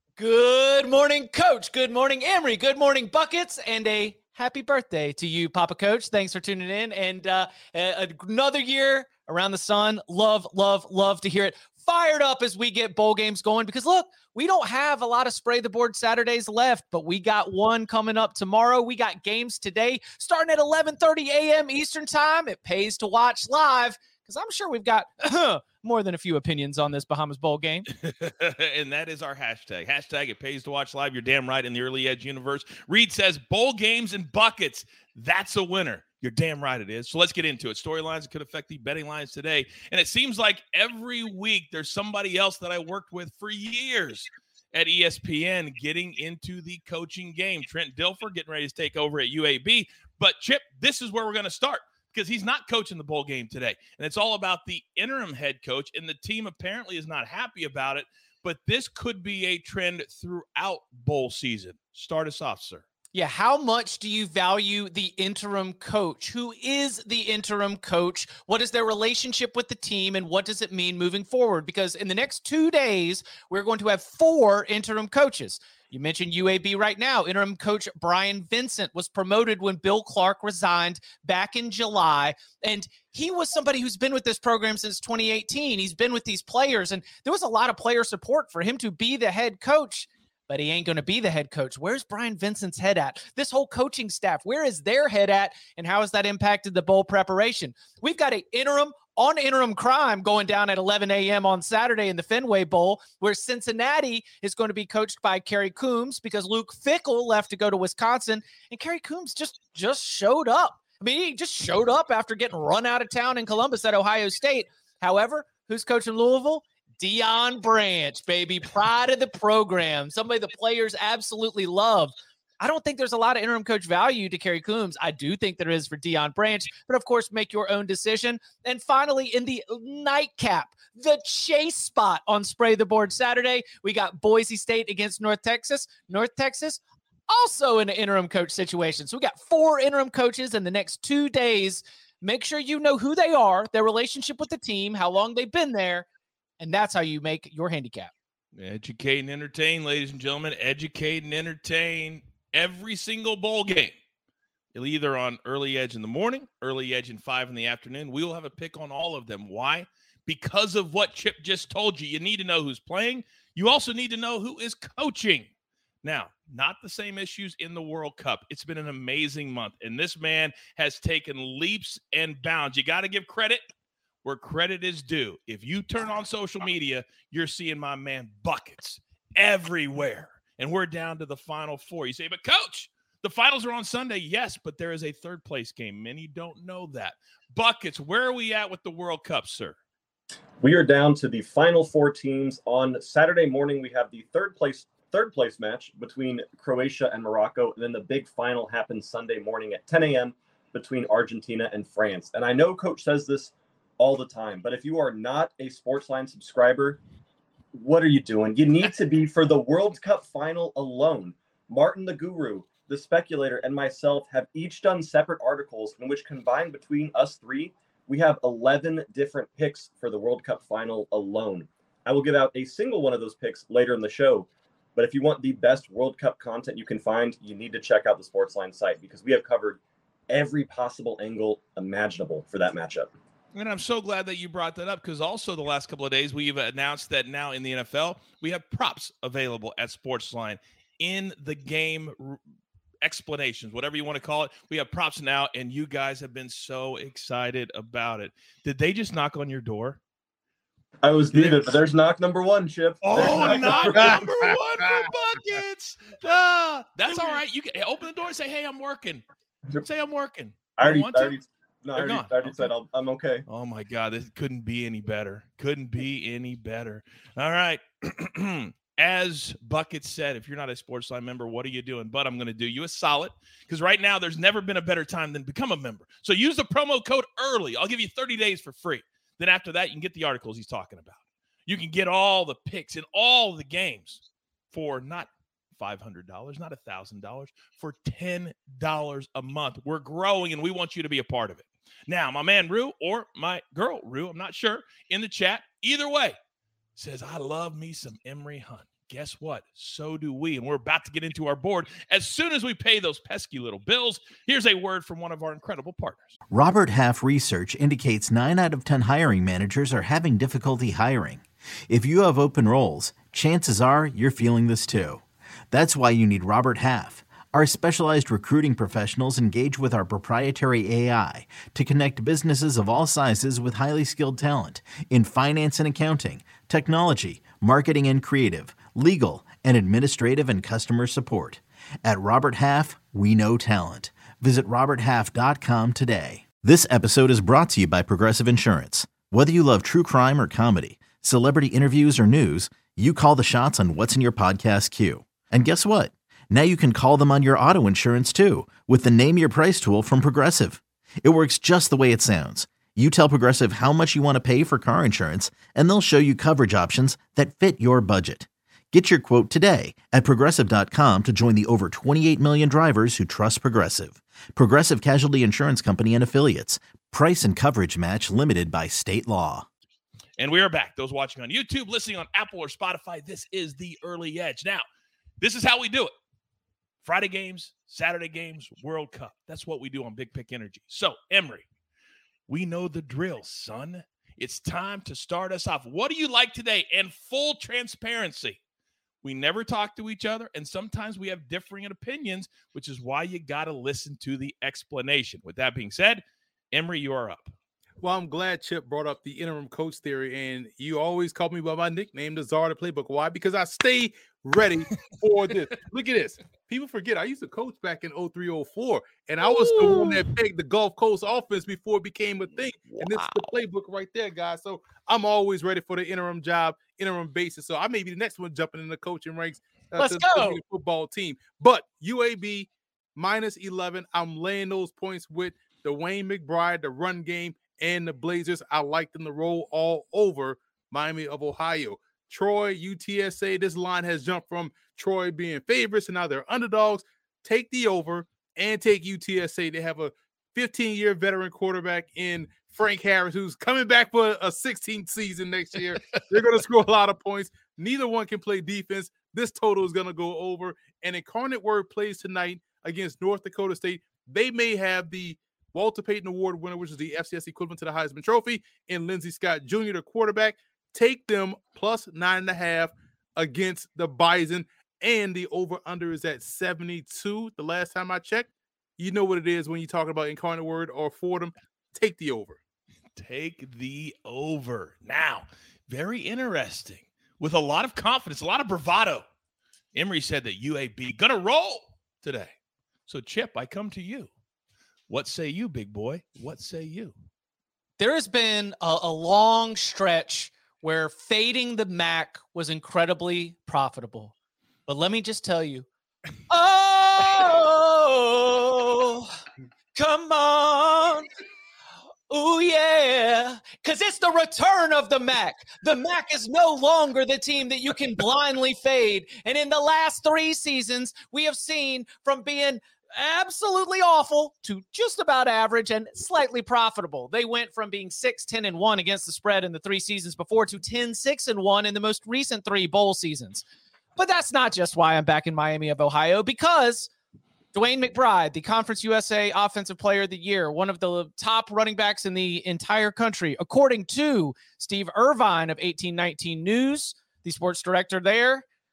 Good morning, Coach. Good morning, Emory. Good morning, Buckets, and a happy birthday to you, Papa Coach. Thanks for tuning in. And uh, another year around the sun. Love, love, love to hear it. Fired up as we get bowl games going because look, we don't have a lot of spray the board Saturdays left, but we got one coming up tomorrow. We got games today starting at 11:30 a.m. Eastern Time. It pays to watch live because I'm sure we've got more than a few opinions on this Bahamas Bowl game. and that is our hashtag. Hashtag it pays to watch live. You're damn right in the early edge universe. Reed says bowl games and buckets. That's a winner. You're damn right it is. So let's get into it. Storylines that could affect the betting lines today. And it seems like every week there's somebody else that I worked with for years at ESPN getting into the coaching game. Trent Dilfer getting ready to take over at UAB. But Chip, this is where we're going to start because he's not coaching the bowl game today. And it's all about the interim head coach. And the team apparently is not happy about it. But this could be a trend throughout bowl season. Start us off, sir. Yeah, how much do you value the interim coach? Who is the interim coach? What is their relationship with the team and what does it mean moving forward? Because in the next 2 days, we're going to have four interim coaches. You mentioned UAB right now. Interim coach Brian Vincent was promoted when Bill Clark resigned back in July. And he was somebody who's been with this program since 2018. He's been with these players, and there was a lot of player support for him to be the head coach but he ain't going to be the head coach. Where's Brian Vincent's head at? This whole coaching staff, where is their head at? And how has that impacted the bowl preparation? We've got an interim on interim crime going down at 11 a.m. on Saturday in the Fenway Bowl, where Cincinnati is going to be coached by Kerry Coombs because Luke Fickell left to go to Wisconsin, and Kerry Coombs just just showed up. I mean, he just showed up after getting run out of town in Columbus at Ohio State. However, who's coaching Louisville? Deion Branch, baby, pride of the program, somebody the players absolutely love. I don't think there's a lot of interim coach value to Kerry Coombs. I do think there is for Deion Branch, but of course, make your own decision. And finally, in the nightcap, the chase spot on Spray the Board Saturday, we got Boise State against North Texas. North Texas also in an interim coach situation. So we got four interim coaches in the next two days. Make sure you know who they are, their relationship with the team, how long they've been there, and that's how you make your handicap. Educate and entertain, ladies and gentlemen. Educate and entertain every single bowl game. Either on early edge in the morning, early edge in five in the afternoon. We will have a pick on all of them. Why? Because of what Chip just told you. You need to know who's playing. You also need to know who is coaching. Now, not the same issues in the World Cup. It's been an amazing month, and this man has taken leaps and bounds. You got to give credit where credit is due. If you turn on social media, you're seeing my man buckets everywhere and we're down to the final four. You say, but coach, the finals are on Sunday. Yes, but there is a third place game. Many don't know that. Buckets, where are we at with the World Cup, sir? We are down to the final four teams. On Saturday morning, we have the third place third place match between Croatia and Morocco, and then the big final happens Sunday morning at 10 a.m. between Argentina and France. And I know Coach says this all the time, but if you are not a Sportsline subscriber, what are you doing? You need to be for the World Cup final alone. Martin the Guru, the speculator, and myself have each done separate articles in which combined between us three, we have 11 different picks for the World Cup final alone. I will give out a single one of those picks later in the show. But if you want the best World Cup content you can find, you need to check out the Sportsline site because we have covered every possible angle imaginable for that matchup. And I'm so glad that you brought that up because also the last couple of days we've announced that now in the NFL we have props available at Sportsline in the game explanations, whatever you want to call it. We have props now, and you guys have been so excited about it. Did they just knock on your door? I was muted, but there's knock number one, Chip. Oh, knock, knock number one for buckets. Uh, that's all right. You can open the door and say, "Hey, I'm working." Say I'm working. I already, I already, no, I already, I already okay. said i am okay. Oh my god, this couldn't be any better. Couldn't be any better. All right. As Bucket said, if you're not a Sportsline member, what are you doing? But I'm going to do you a solid because right now there's never been a better time than become a member. So use the promo code early. I'll give you 30 days for free. Then after that, you can get the articles he's talking about. You can get all the picks in all the games for not $500, not $1,000, for $10 a month. We're growing and we want you to be a part of it. Now, my man Rue or my girl Rue, I'm not sure, in the chat, either way, says, I love me some Emory Hunt. Guess what? So do we. And we're about to get into our board as soon as we pay those pesky little bills. Here's a word from one of our incredible partners. Robert Half research indicates nine out of 10 hiring managers are having difficulty hiring. If you have open roles, chances are you're feeling this too. That's why you need Robert Half. Our specialized recruiting professionals engage with our proprietary AI to connect businesses of all sizes with highly skilled talent in finance and accounting, technology, marketing and creative legal, and administrative and customer support. At Robert Half, we know talent. Visit RobertHalf.com today. This episode is brought to you by Progressive Insurance. Whether you love true crime or comedy, celebrity interviews or news, you call the shots on what's in your podcast queue. And guess what? Now you can call them on your auto insurance too with the Name Your Price tool from Progressive. It works just the way it sounds. You tell Progressive how much you want to pay for car insurance, and they'll show you coverage options that fit your budget. Get your quote today at progressive.com to join the over 28 million drivers who trust Progressive. Progressive Casualty Insurance Company and Affiliates. Price and coverage match limited by state law. And we are back. Those watching on YouTube, listening on Apple or Spotify, this is the early edge. Now, this is how we do it Friday games, Saturday games, World Cup. That's what we do on Big Pick Energy. So, Emory, we know the drill, son. It's time to start us off. What do you like today? And full transparency we never talk to each other, and sometimes we have differing opinions, which is why you got to listen to the explanation. With that being said, Emory, you are up. Well, I'm glad Chip brought up the interim coach theory, and you always call me by my nickname, the Czar Playbook. Why? Because I stay ready for this. Look at this. People forget I used to coach back in 0304, and I was Ooh. the one that picked the Gulf Coast offense before it became a thing. Wow. And this is the playbook right there, guys. So I'm always ready for the interim job, interim basis. So I may be the next one jumping in the coaching ranks. Uh, Let's go. football team. But UAB minus 11. I'm laying those points with the Wayne McBride, the run game, and the Blazers. I like them to roll all over Miami of Ohio. Troy, UTSA, this line has jumped from Troy being favorites and now they're underdogs. Take the over and take UTSA. They have a 15 year veteran quarterback in Frank Harris, who's coming back for a 16th season next year. they're going to score a lot of points. Neither one can play defense. This total is going to go over. And Incarnate Word plays tonight against North Dakota State. They may have the Walter Payton Award winner, which is the FCS equivalent to the Heisman Trophy, and Lindsey Scott Jr., the quarterback. Take them plus nine and a half against the Bison, and the over under is at 72. The last time I checked, you know what it is when you talk about Incarnate Word or Fordham. Take the over. Take the over. Now, very interesting. With a lot of confidence, a lot of bravado. Emory said that UAB gonna roll today. So, Chip, I come to you. What say you, big boy? What say you? There has been a, a long stretch where fading the MAC was incredibly profitable. But let me just tell you, oh, come on. Oh, yeah. Because it's the return of the MAC. The MAC is no longer the team that you can blindly fade. And in the last three seasons, we have seen from being absolutely awful to just about average and slightly profitable. They went from being 6 10 and 1 against the spread in the three seasons before to 10 6 and 1 in the most recent three bowl seasons. But that's not just why I'm back in Miami of Ohio because DeWayne McBride, the Conference USA Offensive Player of the Year, one of the top running backs in the entire country, according to Steve Irvine of 1819 News, the sports director there